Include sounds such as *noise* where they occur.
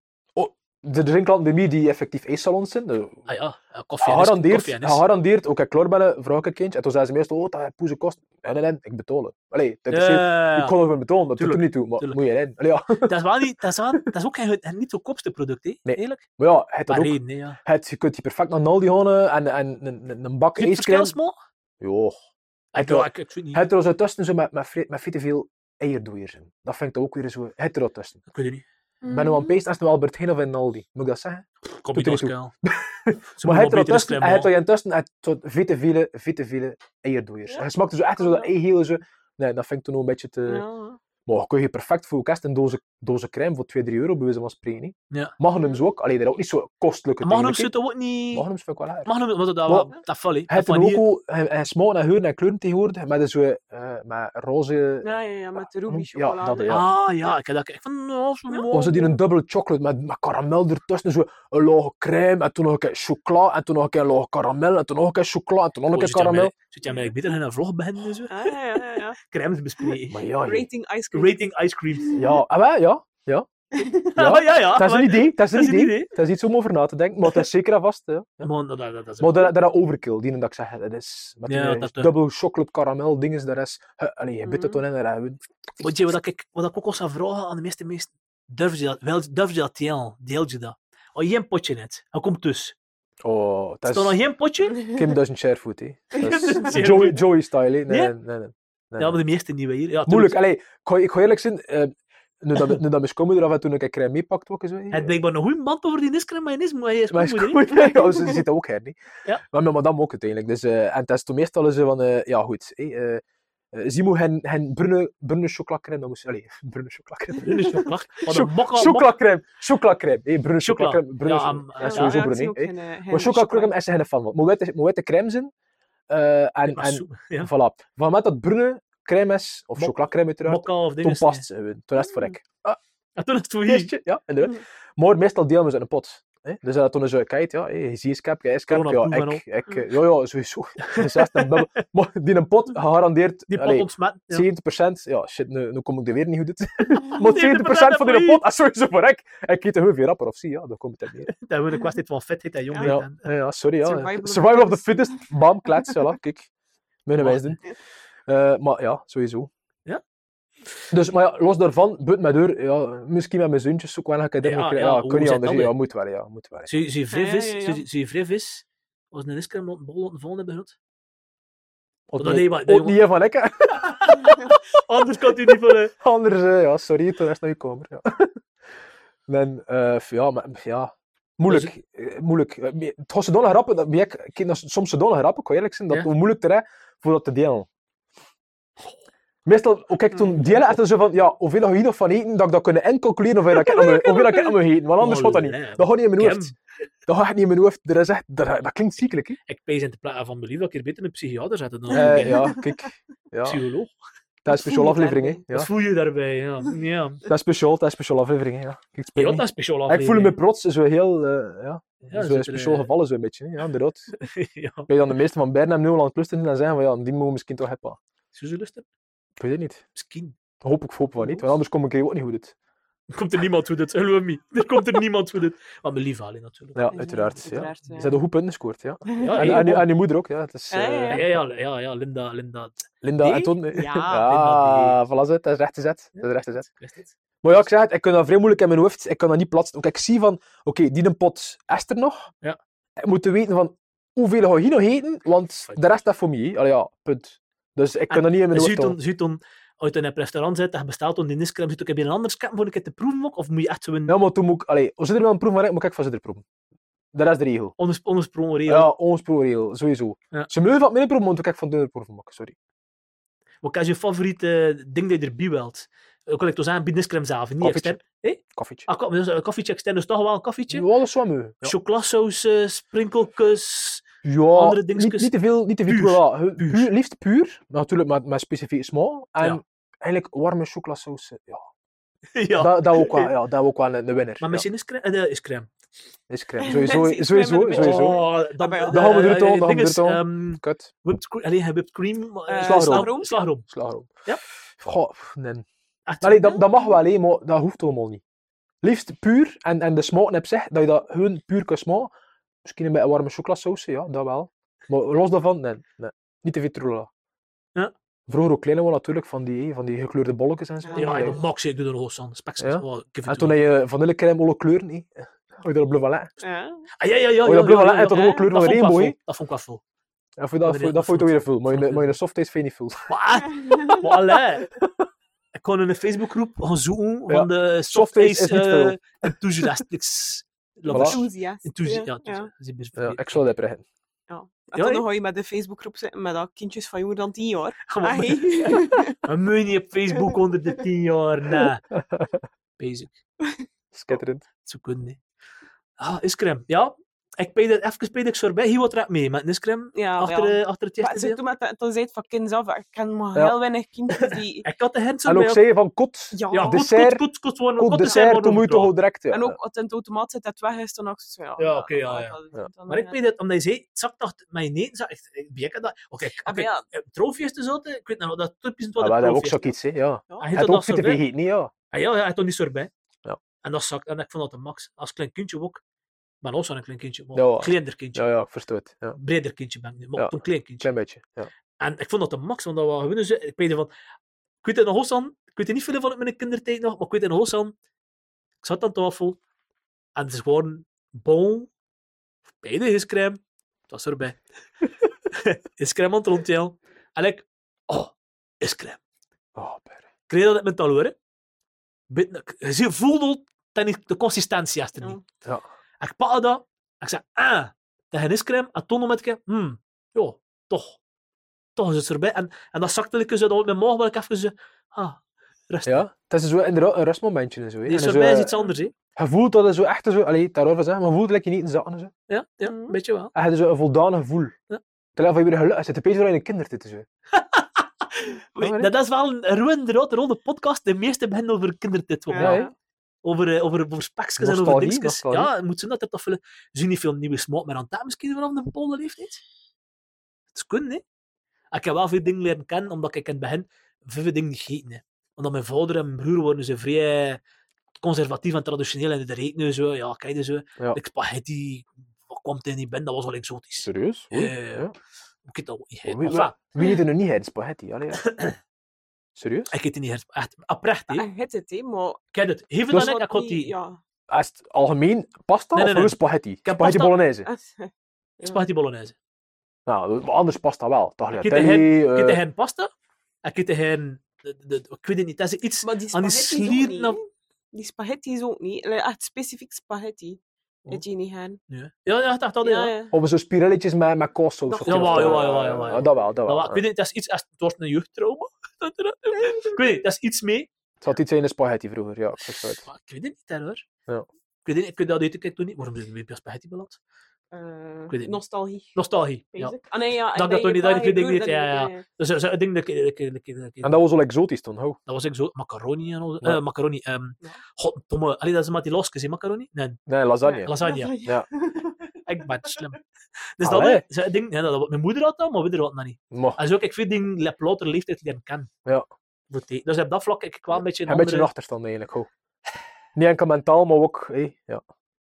Oh, er er zijn klanten bij mij die effectief ijssalons zijn. Dus Ah ja, ja, koffie en is. Gegarandeerd, Ah, Koffie en is. gegarandeerd, ook ik kloorbellen, vraag ik een kindje. En toen zei ze meestal, oh, dat heeft poeze kost. En nee, nee, ik betaal het. Allee, dat is Ja, Ik kon ervoor betalen, dat doet er Tuurlijk, niet toe, maar tuurlijk. moet je erin. Allee, ja. *laughs* dat is wel niet, dat is, wel, dat is ook geen, het niet het goedkoopste product, hè? Nee. Eerlijk. Maar ja, het dat Maar ook. reden, hè, ja. Het, je kunt je perfect naar Naldi gaan eh, en, en een, een, een bak Is het verschil ijscream. smal? Jo. Ik, wel- ja, ik, ik weet niet. Het er zo tussen zo met, met, fri- met veel te veel eierdooiers in. Dat vind ik toch ook weer zo. Het er al tussen. Ik weet het niet. Mm. Ik ben nu aan Mhm. het peest als het wel Albert Heijn of in Naldi. Moet ik dat zeggen? Kom Doet niet er als niet *laughs* kuil. maar het er al tussen, en het er intussen, het tot veel te veel, veel te veel eierdooiers. Ja. En Het smaakt zo echt zo dat ei heel zo. Nee, dat vind ik toen ook een beetje te... Ja. Maar kun je perfect voor je kast een doze, doze crème voor 2-3 euro bij wijze van spreken. hè. Ja. Magnums ook. Allee, dat is ook niet zo kostelijk. Magnum uiteindelijk, hè. zit ook niet... Magnums vind ik wel lekker. Magnum, want dat, Wat? wel- dat val, hè. Hij Dat heeft een vanille- logo, hij, hij smaakt naar geuren en kleuren tegenwoordig, met zo, eh met roze... Ja, ja, ja, met de Ja, ruby dat, chocolade. ja. Ah, ja, ik heb dat... Ik van, oh, zo mooi. Oh, ze die een dubbele chocolate met, met karamel ertussen, zo een lage crème, en toen nog een keer chocola, en toen nog een keer lage karamel, en toen nog een keer chocola, en toen nog een Oh, keer zit jij karamel. mij- Zit jij mij beter in een vlog beginnen en zo? Ah, ja, ja, ja, ja. Crèmes bespreken. Maar ja, joh. Rating ice cream. *laughs* Rating ice cream. ja, ah, wel, ja. *laughs* Ja. Ah, ja, ja. Dat is een maar- idee, dat is een idee. idee. Dat is iets om over na te denken, maar dat is zeker en vast. *laughs* Ja. Man, dat, dat, dat, dat is... Maar dat, dat is overkill, die dat ik zeg, dat is met Ja, die dat, eh. Mm. dubbel chocolate karamel dinges, daar is, eh, allee, je bit het Mhm. toen in, daar hebben we- Weet je wat ik, wat ik ook al zou vragen aan de meeste mensen? Durf je dat? Wel, durf je dat deel? Deel je dat? Oh, geen potje net. Dat komt dus. Oh, Is dat er nog is geen potje? *laughs* Kim doesn't share food, hè. Dat is Doesn't share Joey- food. Joey-style, hè. Nee, Ja? nee, nee, nee. nee. Ja, maar de meeste niet hier. Ja, tuurlijk. Moeilijk. Allee, ik ga, ik ga eerlijk zijn. eh, nu, dat, nu dat mijn schoonmoeder af en toe een keer crème meepakt, wat ik zo... Hij had blijkbaar een goede band over die niskrem, maar hij is maar *laughs* hij is mijn goed, hè? schoonmoeder, ja, ze zit ook her, niet? Ja. Maar mijn madame ook uiteindelijk. Dus, eh, en het is toen meestal zo van, eh, ja goed, hey, eh, eh, ze moet hen, hen brune, brune chocolacrème, dat moest... Allee, *laughs* brune chocolacrème. Dit is zo'n *laughs* klacht. Wat een Choc- mokka- mokka- Chocolacrème, chocolacrème. Hey, brune Chocola. chocolacrème. Brune Ja, cho- ehm, ja, eh, sowieso ja, dat brune, is hè. ook geen, eh, geen Maar chocolacrème chocolade. is er geen fan van. Moet witte- Moet witte crème zijn. eh, en, Maar en Ah, zo- Ja, voilà. Van het moment dat brune crème is, of Mok- chocolacrème uiteraard, mokka of toen dingen. past ze. Toen is het voor ik. En toen is het voor hier. *laughs* Mm. Feestje, ja, inderdaad. Maar meestal delen we ze in een pot. hè. Dus dat toen ze kijkt, ja, hey, zie je cap, jij is cap, ja, Coronaproef en Mm. ik, ik, eh, ja, ja, *laughs* sowieso. *laughs* Dat is echt een bubbel. Maar die een pot, gegarandeerd, Die pot allee, ontsmet. Ja. 70%, ja, shit, nu, nu kom ik er weer niet goed *laughs* uit. *laughs* maar 70% van die pot, dat is sowieso voor ik. Ik eet een hoeveel rapper of zie, ja, daar komt het uit neer. Dat wordt een kwestie van fitheid en jongheid. Ja, En, ja, ja, sorry, ja. Survival of the Survival of the fittest, bam, klets, *laughs* ja, kijk. Mijn wijs doen. Eh, maar ja, sowieso. Ja. Dus, maar ja, los daarvan, but met deur, ja, misschien met mijn zoontjes zoek wel een keer dingen Ja, krijgen. ja, Ja, hoe kun je zit anders, dat ja, weer? moet wel, ja, moet wel. Zie zie je vrij Ja, vis? ja, ja, zie- ja. Zie je vrij vis? Was een iskram een bol laten vallen hebben gehad? Oh, Ook nee, maar- nee, ook niet van lekker. *laughs* Anders kan het u niet van... eh, Anders, eh, ja, sorry, toen is het naar je kamer. Ja. *laughs* En, eh, f- ja, maar, ja, moeilijk. Dus- eh, moeilijk. Eh, me- Het was zodanig grappen, dat ben ik, ik ken dat soms zodanig grappen, ik wil eerlijk zijn, dat Ja. het moeilijk te rijden voor dat te delen. Meestal, ook ik Hmm. toen delen, echt zo van, ja, hoeveel ga je hier nog van eten, dat ik dat kunnen incalculeren, hoeveel dat ik *laughs* aan mijn- hoeveel dat ik aan mijn eten, want anders gaat dat niet. Olé, Dat gaat niet in mijn Kim, hoofd. Dat gaat niet in mijn hoofd. Er is echt, dat, dat klinkt *laughs* ziekelijk. Hè? Ik pees in de plaats van belief dat ik hier beter een psychiater zet dan een Eh, ja, kijk. Ja. psycholoog. Dat is speciaal aflevering. Hè? Wat Ja. voel je daarbij? Ja, ja. Dat is speciaal, dat is speciaal aflevering. Hè? Ja. Kijk, het ja spijt dat me. is speciaal ik voel me aflevering. trots, zo heel, eh, ja, Ja, zo zit een er, speciaal eh, gevallen zo een beetje. Hè? Ja, inderdaad. *laughs* ja, Kijk, dan de meeste van Bernham nu al aan het plus zijn en zeggen van, ja, die mogen we misschien toch hebben. Suzeluster? Ik weet het niet. Misschien. Hoop ik, hoop van niet, want anders kom ik hier ook niet goed uit. Er komt er niemand hoe dit, geloof me. Er komt er niemand hoe dit. Maar mijn lief alleen natuurlijk. Ja, uiteraard. Ja. uiteraard, Ze ja. hebben goed punten gescoord, ja. Ja, En, ja, en, en je moeder ook, ja. Het is, Ja, ja, eh, ja, ja, ja, ja, Linda, Linda. Linda Nee? en Ton. *laughs* hè. Ja, ja voilà, ze, dat is recht gezet. Dat is recht gezet. Ik wist het. Maar ja, ik zeg het, ik kan dat vrij moeilijk in mijn hoofd. Ik kan dat niet plaatsen. Ook ik zie van, oké, die een pot is er nog. Ja. Ik moet weten van, hoeveel ga je hier nog eten? Want Fijn. de rest is voor mij. hè. Allee, ja, punt. Dus ik kan En dat niet in mijn hoofd houden. Zuton, Zuton, als je in een restaurant zit en je bestelt om die niskrem, zit ook heb je een ander scherm voor een keer te proeven ook? Of moet je echt zo'n Ja, maar toen moet ik, allee, als ze er wel een proef van hebben, moet ik ook van ze er proeven. Dat is de regel. onders- ondersprongen regel? Ja, ons pro-regel, sowieso. Ja. Ze mogen van mijn proeven, maar ik ook van de proeven maken, sorry. Wat is je favoriete ding dat je erbij wilt? Ook wil ik toch zeggen, bij niskrem zelf, niet Koffietje. extern. Hé? Koffietje. Ah, ko- dus een koffietje extern, dus toch wel een koffietje? Ja, dat is wel mooi. Ja, Chocolasaus, eh, sprinkelkus. Ja, Andere niet, dingetjes. niet te veel, niet te veel Puur. chocola. Hu- Puur. puur, liefst puur, maar natuurlijk met, met specifieke smaak. En Ja. eigenlijk warme chocolasaus. Ja. ja. Dat, dat, ook wel, *laughs* ja, dat ook wel een, een winnaar. maar ja. misschien is crème. eh, is crème. Is *laughs* crème. Sowieso, Mensen, is sowieso, crème met een beetje- sowieso. Oh, dan, Ah, maar ja. Dan gaan we eh, er toch, dan eh, gaan we ding is, er toch. ehm, Kut. whipped cream. Allee, whipped cream. eh, Eh, slagroom. slagroom. Slagroom. Slagroom. Ja. Goh, pff, nee. Echt. Allee, dat, dat mag wel, hè, maar dat hoeft allemaal niet. Liefst puur, en, en de smaken op zich, dat je dat gewoon puur kan smaken. Misschien een beetje warme chocolasaus, ja, dat wel. Maar los daarvan, nee. nee. Niet te veel troela. Ja. Vroeger ook kleiner was natuurlijk, van die, van die gekleurde bolletjes en zo. Ja, Ja, Allee. ja, max, ik doe er nog eens aan. Speks. Ja. Oh, give en it toen to me. had je vanillecrème, alle kleuren, hè. Had je dat op bleu valet? Ja. Ah, ja, ja, ja. Had Oh, je ja, dat bleu ja, valet ja, en tot ja. alle kleuren Dat van vond ik regenboog, wel hè. veel. Dat vond ik wel veel. En voor dat, Dat voor, vond dat ik vond je wel toch weer veel. Maar je, Vond ik maar je softies vind je niet veel. Maar, maar *laughs* allee. Ik kon in een Facebookgroep gaan zoeken van de Softface is softface niet veel. eh *laughs* enthousiastics. Lovers. Enthousiast. Enthousi- Ja, ja. enthousi- Ja, ja. *laughs* ik zou dat brengen. En Ja, dan hè? ga je met de Facebookgroep zitten met dat kindjes van jonger dan tien jaar. Gewoon Ah, met- hey. Maar moet je niet op Facebook onder de 10 jaar, *laughs* nee. Basic. Schitterend. Zo kunnen, hè. Ah, iskrem. Ja, ik pay dat even pay dat ik sorbet. Hier wat raad mee, maar iskrem. *laughs* Ja, achter, Ah, wel. eh, achter het Maar eerste ze deel. toen met dat, toen zei het van kind zelf, ik ken maar Ja. heel weinig kindjes die... Ik had de hint zo En ook bij. zei je van kot. Ja, Ja, goed, dessert- goed, goed, goed, worden- Koop goed dessert, worden toen moet je toch al direct. overgebracht. *laughs* Ja. en ook als het in de automaat zit, dat weg is, dan dacht ik zo, ja... Ja, oké, ja, ja. dat- Ja. dan, Maar ik eh, weet dat, omdat je zei, het zakt nog mijn nee, zak, ik, ik bejek eh, dat. Oké, oké, Ah, maar ja. eh, trofees te zouten, ik weet nog dat typisch wat Ah, een wel, dat is ook trofee is. zoiets, hè. Ja. ja. Hij Het had ook dat zitten sorbet. vergeten, niet, ja. Ah, ja, ja, hij had toch niet sorbet. Ja. En dat zakt, en ik vond dat de max. Als klein kindje ook. Maar ook zo'n klein kindje, maar Ja. kleiner kindje. Ja, ja, ik verstoor het. Ja. breder kindje ben ik nu, maar Ja. toen klein kindje. Klein beetje. Ja. En ik vond dat de max, want dat waren gewoon zo- Ik weet van, ik weet het nog Hossan, ik weet er niet veel van uit mijn kindertijd nog, maar ik weet het nog Hossan, ik zat aan tafel en het is gewoon bon, beide iscrème, het was erbij. *laughs* iscrème aan het rondteel. En ik, oh, iscrème. Oh, per. Ik kreeg dat uit mijn taal hoor. hè. Bit- ik- Je voelde al dat ik de consistentie had er niet. Ja. En ik pakte dat en ik zei, ah, dat is iscrème. En toen met ik, hmm, ja, toch. Toch is het erbij. En, en dat zakte ik zo, dat op mijn maag wel ik even zo, ah, rustig. ja. Het is zo inderdaad een rustmomentje en zo. hè. Die En zo, sorbet is eh, iets anders, hè. Je voelt dat het zo echt zo... Allee, daarover zeggen, maar je voelt dat je niet in zakken. en Zo. Ja, ja, een Mhm. beetje wel. En je hebt zo een voldaan gevoel. Ja. Terwijl je weer gelukkig zit. Het is beter dan in een kindertijd. Zo. Weet- maar, hè? dat is wel een ruwe, rode podcast. De meeste beginnen over kindertit. Ja, Ja, Ja. hè. ja. over, eh, over, over spekjes en over Nostalgie, dingetjes. nostalgie. Ja, het moet zijn dat er toch veel... Zie niet veel nieuwe smaak meer aan tafel misschien vanaf een bepaalde leeftijd? Het is kunnen, hè. Ik heb wel veel dingen leren kennen, omdat ik in het begin veel dingen niet gegeten heb. Omdat mijn vader en mijn broer worden ze vrij conservatief en traditioneel en de reet nu zo, ja, kijk dus zo. Ja. Ik spaghetti, wat kwam het in die ben, dat was wel exotisch. Serieus? Oei, Ja, ja, ja. ja. Ik heb dat ook niet Wie- gegeten. wie- Enfin, Wie eet er nu niet het spaghetti? Allee, *coughs* ja. Serieus? ik heb het niet gegeten. Echt, oprecht, hè. Ja, Ik je hebt het, hè, maar... heb het. Geef het Ah, Dus- dan ik, ik had die... Ja. Is het algemeen pasta Nee, of nee, gewoon nee. spaghetti? heb spaghetti pasta- bolognese? Ja. Spaghetti bolognese. Nou, maar anders pasta wel. Ik heb Tagliatelle, Ik heb eh, tegen pasta. en Ik heb tegen... de- de- de- Ik weet het niet, dat is iets... Maar die aan die spaghetti is ook slieren niet, of- hè. Die spaghetti is ook niet. Like, Echt specifiek spaghetti. Oh. Het je niet hen. Ja, ja, ja, dat, dat, ja. Ja, ja. of zo spirelletjes met, met kaassaus. Dat- of zo. Ah, Jawel, jawel, jawel, jawel, jawel. Dat wel, dat Maar wel. wat, ik weet niet, dat is iets... als- Het wordt een jeugdtrauma. *laughs* dat er- Ik weet niet, dat is iets mee. Het had iets in de spaghetti vroeger, ja. ik zeg het. Maar ik weet het niet, hè, hoor. Ja. Ik weet het niet, ik weet dat uit, ik doe niet. Waarom zijn we weer bij spaghetti beland? Eh, Ik weet het niet. nostalgie. Nostalgie, ja. basic. Ah, nee, ja. Dat- en dat bij toch je niet, dat pa, ik je denk broer, niet, dan- ja, ja. Dus dat is een ding dat ik- dat ik- dat ik- dat ik- En dat was wel exotisch toen, ho. Dat was ik zo, macaroni en al. Ja. eh, macaroni, ehm Ja. goddomme. Allee, dat is maar die losjes, hè, macaroni? Nee, Nee, lasagne. Ja, Lasagne. Ja. ik ben slim. *laughs* Dus dat, Allee. dat is een ding, ja, dat, mijn moeder had dat, maar we hadden dat niet. Maar, En zo heb ik veel dingen op latere leeftijd leren kennen. Ja. Voor het eten. Dus op dat vlak heb ik wel een beetje een een beetje een andere- achterstand eigenlijk, ho. Niet enkel mentaal, maar ook... hé, ja.